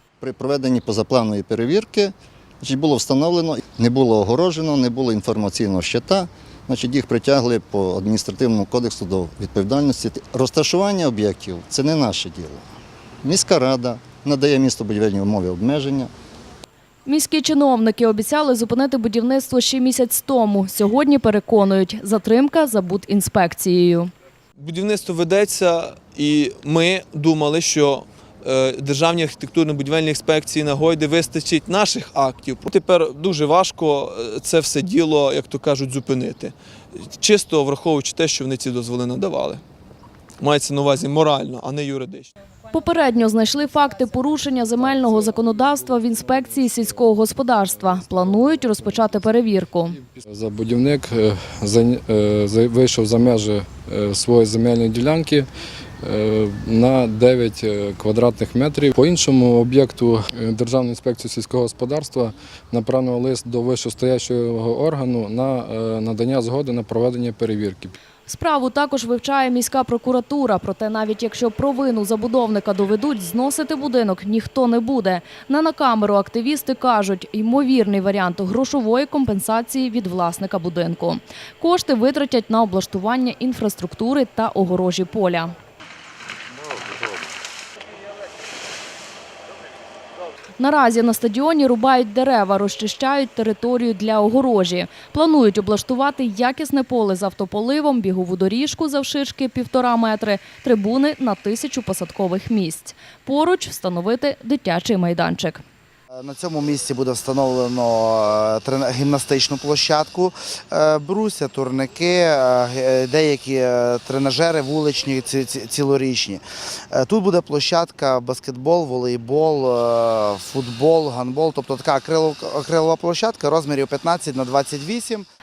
При проведенні позапланової перевірки було встановлено, не було огорожено, не було інформаційного щита. Значить, їх притягли по адміністративному кодексу до відповідальності. Розташування об'єктів це не наше діло. Міська рада надає містобудівельні умови обмеження. Міські чиновники обіцяли зупинити будівництво ще місяць тому. Сьогодні переконують, затримка за будінспекцією. Будівництво ведеться, і ми думали, що Державній архітектурно-будівельній інспекції на Гойди вистачить наших актів. Тепер дуже важко е, це все діло, як то кажуть, зупинити. Чисто враховуючи те, що вони ці дозволи надавали. Мається на увазі морально, а не юридично. Попередньо знайшли факти порушення земельного законодавства в інспекції сільського господарства. Планують розпочати перевірку. Забудівник е, за- е, за- вийшов за межі е, своєї земельної ділянки е, на 9 е, квадратних метрів. По іншому об'єкту е, Державної інспекції сільського господарства направлено лист до вищостоящого органу на е, надання згоди на проведення перевірки. Справу також вивчає міська прокуратура. Проте навіть якщо провину забудовника доведуть, зносити будинок ніхто не буде. На камеру активісти кажуть, ймовірний варіант грошової компенсації від власника будинку. Кошти витратять на облаштування інфраструктури та огорожі поля. Наразі на стадіоні рубають дерева, розчищають територію для огорожі. Планують облаштувати якісне поле з автополивом, бігову доріжку завшишки півтора метри, трибуни на тисячу посадкових місць. Поруч встановити дитячий майданчик. На цьому місці буде встановлено е, гімнастичну площадку, е, бруся, турники, е, деякі тренажери вуличні, ці- ці- цілорічні. Тут буде площадка баскетбол, волейбол, футбол, гандбол, тобто така акрилов- акрилова площадка розмірів 15 на 28.